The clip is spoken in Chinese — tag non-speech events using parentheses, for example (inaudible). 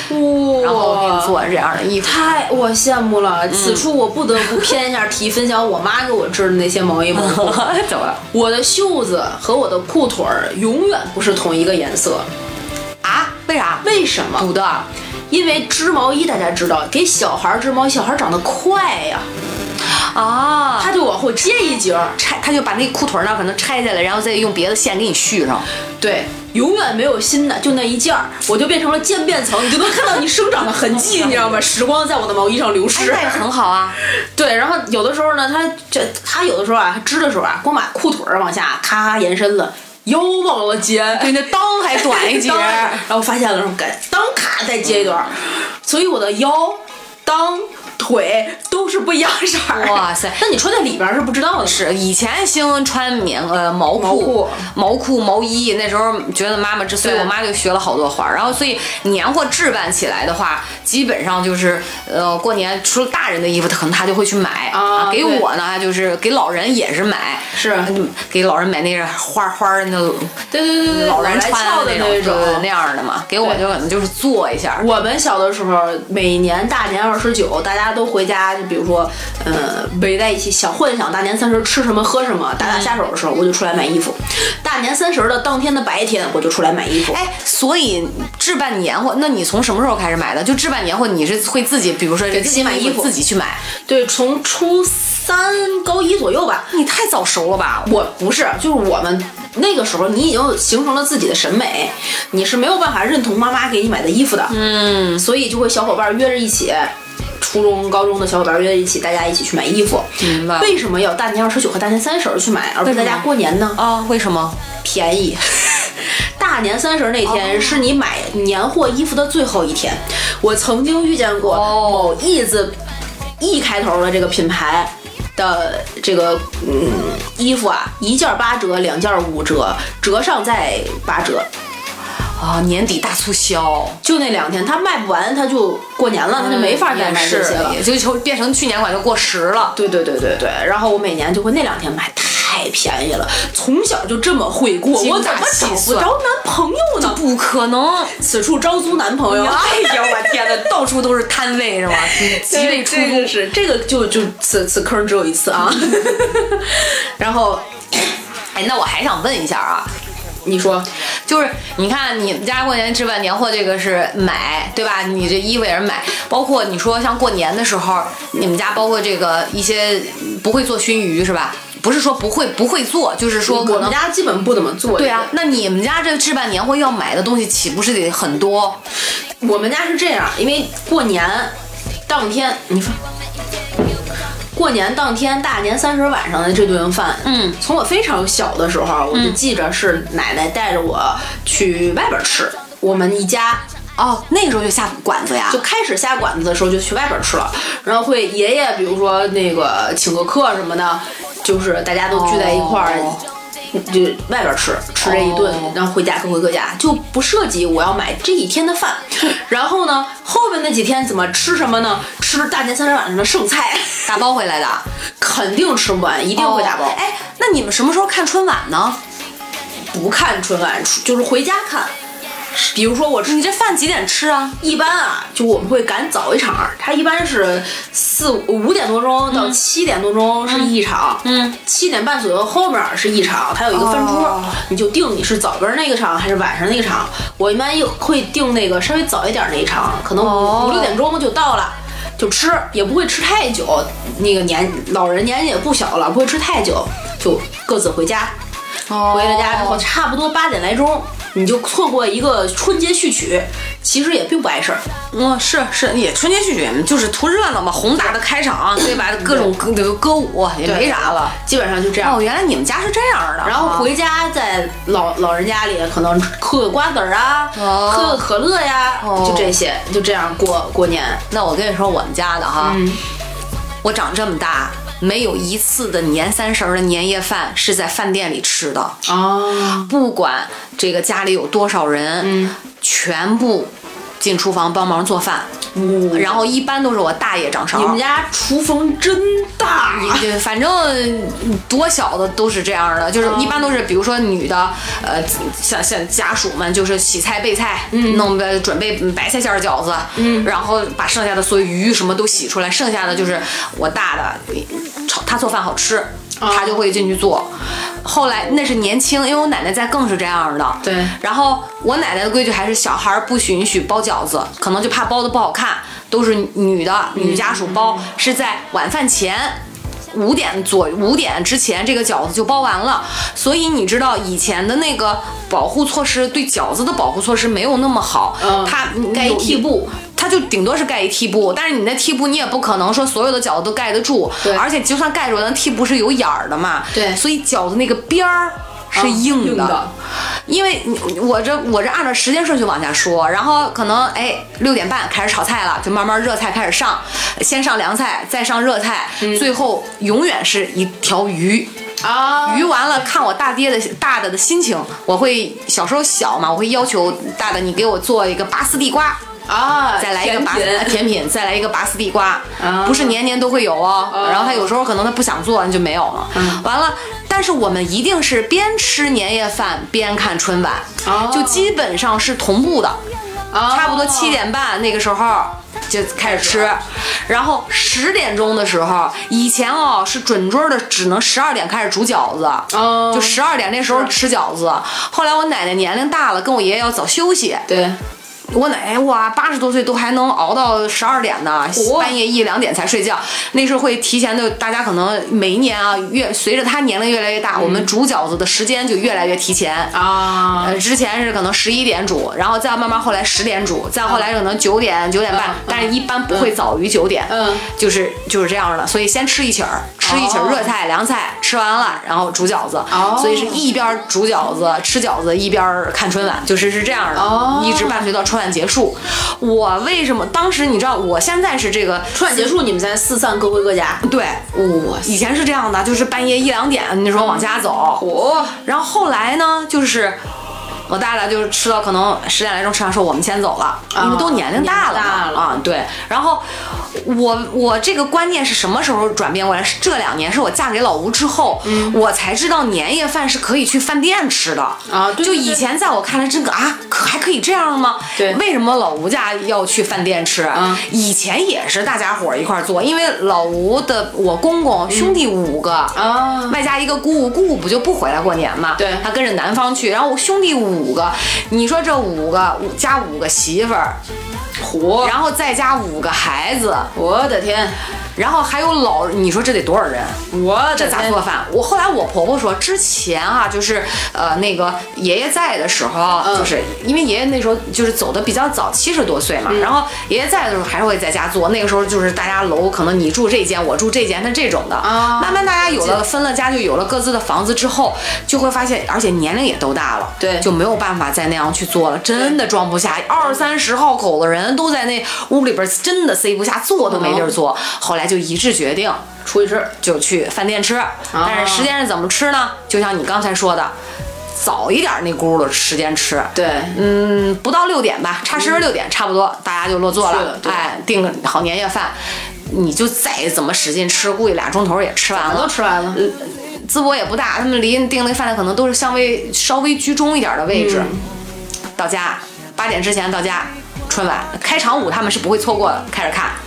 哇，然后给你做这样的衣服。太我羡慕了。此嗯处我不得不偏一下题，分享我妈给我织的那些毛衣毛裤。 (laughs) 怎么了？我的袖子和我的裤腿儿永远不是同一个颜色，啊？为啥？为什么？补的？因为织毛衣大家知道，给小孩儿织毛衣，小孩儿长得快呀，啊？他就往后接一截 (laughs) 儿。拆，他就把那裤腿儿那儿可能拆下来，然后再用别的线给你续上。对，永远没有新的，就那一件儿，我就变成了渐变层，你就能看到你生长的痕迹，你知道吗？时光在我的毛衣上流哎，逝。那也很好啊。对，然后有的时候呢，他这他有的时候啊，织的时候啊，光把裤腿儿往下咔咔延伸了，腰忘了接，对，那裆还短一 (laughs) 截当儿然。后发现了什么感，当咔再接一段儿，所以我的腰、裆、腿都是不一样色儿。哇塞那你穿在里边儿是不知道的，是以前兴穿棉呃毛毛裤裤、毛裤、毛衣，那时候觉得妈妈织，所以对我妈就学了好多花儿。然后，所以年货置办起来的话，基本上就是呃过年除了大人的衣服，她可能她就会去买啊给对我呢，就是给老人也是买，是嗯给老人买那个花花儿那种对对对对，老人来穿翘的的那种对对对那种。样的嘛。给我对就可能就是做一下，我们小的时候，每年大年二十九，大家都回家，就比如说，呃，围在一起想幻想大年三十吃什么喝什么，打打下手的时候，我就出来买衣服；大年三十的当天的白天，我就出来买衣服。哎，所以置办年货，那你从什么时候开始买的？就置办年货，你是会自己，比如说给自己新买衣服自己去买。对，从初三高一左右吧，你太早熟了吧？我不是，就是我们那个时候，你已经形成了自己的审美，你是没有办法认同妈妈给你买的衣服的，嗯，所以就会小伙伴约着一起。初中、高中的小伙伴约着一起，大家一起去买衣服。明白为什么要大年二十九和大年三十儿去买，而不是大为什家么过年呢？啊，为什么？便宜。 (laughs) 大年三十那哦天是你买年货衣服的最后一天。我曾经遇见过哦某义字一开头的这个品牌的这个嗯衣服啊，一件八折，两件五折，折上再八折，啊，年底大促销，就那两天，它卖不完，它就过年了，它就没法再卖这些了。嗯也就就变成去年款就过时了。对对对对对，然后我每年就会那两天买，太便宜了。从小就这么会过，精我怎打么细找不算着男朋友呢？不可能！此处招租男朋友。 (laughs) 哎呀，我 (laughs) 天哪，到处都是摊位是吗？对极为出这众个。是这个就就此此坑只有一次啊。 (laughs) 然后哎，那我还想问一下啊，你说，就是你看你们家过年置办年货这个是买对吧？你这衣服也是买，包括你说像过年的时候，你们家包括这个一些不会做熏鱼是吧？不是说不会不会做，就是说我可们能家基本不怎么做。对啊，，那你们家这置办年货要买的东西岂不是得很多？我们家是这样，因为过年当天，你说。过年当天，大年三十晚上的这顿饭，嗯从我非常小的时候，啊我就记着是奶奶带着我去外边吃。我们一家哦，那个时候就下馆子呀就。开始下馆子的时候就去外边吃了，然后会爷爷比如说那个请个客什么的，就是大家都聚在一块儿。哦就外边吃，吃这一顿，哦然后回家各回各家，就不涉及我要买这一天的 (laughs) 饭。然后呢，后边那几天怎么吃什么呢？吃大年三十晚上的剩菜，打包回来的，肯定吃不完，一定会打包。哦哎，那你们什么时候看春晚呢？不看春晚，出就是回家看。比如说我吃你这饭几点吃啊？一般啊，就我们会赶早一场，它一般是四五点多钟到七点多钟是一场，嗯，七点半左右后面是一场，它有一个分桌，哦你就定你是早边那个场还是晚上那个场。我一般又会定那个稍微早一点那一场，可能哦五五六点钟就到了。就吃也不会吃太久，那个年老人年纪也不小了，不会吃太久，就各自回家。哦回了家之后，差不多八点来钟，你就错过一个春节序曲，其实也并不碍事儿。嗯，是是，也春节序曲就是图热闹嘛，宏大的开场，对吧？嗯各种歌歌舞也没啥了。基本上就这样。哦，原来你们家是这样的。然后回家在老老人家里，可能嗑个瓜子儿啊，哦喝个可乐呀，哦就这些，就这样过过年。那我跟你说，我们家的哈，嗯我长这么大，没有一次的年三十儿的年夜饭是在饭店里吃的，哦，不管这个家里有多少人，嗯全部进厨房帮忙做饭。然然后一般都是我大爷掌勺。后哦你们家厨房真大，对，反正多小的都是这样的，就是一般都是，比如说女的，呃，像像家属们，就是洗菜备菜，弄的准备白菜馅儿饺子，嗯，然后把剩下的所有鱼什么都洗出来，剩下的就是我大的炒，他做饭好吃，他就会进去做。后来那是年轻，因为我奶奶在更是这样的，对然后我奶奶的规矩还是小孩儿不允许包饺子，可能就怕包的不好看，都是女的女家属嗯包，是在晚饭前。五点左五点之前，这个饺子就包完了。所以你知道以前的那个保护措施，对饺子的保护措施没有那么好。嗯它盖一屉布，它就顶多是盖一屉布，但是你那屉布你也不可能说所有的饺子都盖得住。对而且就算盖住，那屉布是有眼儿的嘛。对所以饺子那个边儿啊是嗯硬硬的因为你我这我这按照时间顺序往下说，然后可能哎六点半开始炒菜了，就慢慢热菜开始上，先上凉菜，再上热菜，最后永远是一条鱼。啊，鱼完了，看我大爹的大的的心情，我会小时候小嘛，我会要求大的你给我做一个拔丝地瓜，啊，哦再来一个甜拔品丝 (laughs) 甜品，再来一个拔丝地瓜啊，不是年年都会有哦哦。然后他有时候可能他不想做，那就没有了。嗯完了，但是我们一定是边吃年夜饭边看春晚哦，就基本上是同步的，啊差不多七点半那个时候。就开始吃，然后十点钟的时候，以前哦是准准的，只能十二点开始煮饺子，哦就十二点那时候吃饺子。后来我奶奶年龄大了，跟我爷爷要早休息，对，我奶奶哇，八十多岁都还能熬到十二点呢，哇半夜一两点才睡觉。那时候会提前的，大家可能每一年啊，越随着她年龄越来越大，我们煮饺子的时间就越来越提前。啊呃，之前是可能十一点煮，然后再慢慢后来十点煮，再后来可能九点九点半嗯，但是一般不会早于九点，嗯，就是就是这样的，所以先吃一起儿，吃一起儿哦热菜凉菜，吃完了然后煮饺子，哦所以是一边煮饺子吃饺子一边看春晚，就是是这样的，哦一直伴随到春晚结束。我为什么当时你知道，我现在是这个春晚结束，你们再四散各回各家。对。哇以前是这样的，就是半夜一两点那时候往家走，我然后后来呢，就是我大大就是吃到可能十点来钟吃完，说我们先走了，因为都年龄大了嘛啊年龄大了啊，对。然后我我这个观念是什么时候转变过来？是这两年，是我嫁给老吴之后，嗯我才知道年夜饭是可以去饭店吃的啊对就对对以前在我看来，这个啊，可还可以这样吗？对为什么老吴家要去饭店吃？啊嗯以前也是大家伙儿一块儿做，因为老吴的我公公兄弟五个啊啊，外加一个姑姑，姑姑不就不回来过年嘛？对他跟着男方去，然后我兄弟五个，你说这五个五加五个媳妇儿，火，然后再加五个孩子，我的天，然后还有老，你说这得多少人？我的这咋天做饭？我后来我婆婆说，之前啊，就是呃那个爷爷在的时候，嗯就是因为爷爷那时候就是走的比较早，七十多岁嗯嘛，然后爷爷在的时候还是会在家做。那个时候就是大家楼可能你住这间，我住这间，那这种的。啊慢慢大家有了分了家，就有了各自的房子之后，就会发现，而且年龄也都大了，对就没有办法再那样去做了，真的装不哦下。二三十号口的人都在那屋里边，真的塞不下，坐都没地儿坐。后来来就一致决定出去吃，就去饭店啊吃。但是时间是怎么吃呢？就像你刚才说的，早一点那轱辘时间吃。对，嗯，不到六点吧，差十六点差不多，大家就落座去了嗯了。对哎，订个好年夜饭，你就再怎么使劲吃，估计俩钟头也吃完咱都了。吃完了，淄博也不大，他们离订那饭店可能都是稍微稍微居中一点的位置。嗯到家八点之前到家，春晚开场舞他们是不会错过的，开始看。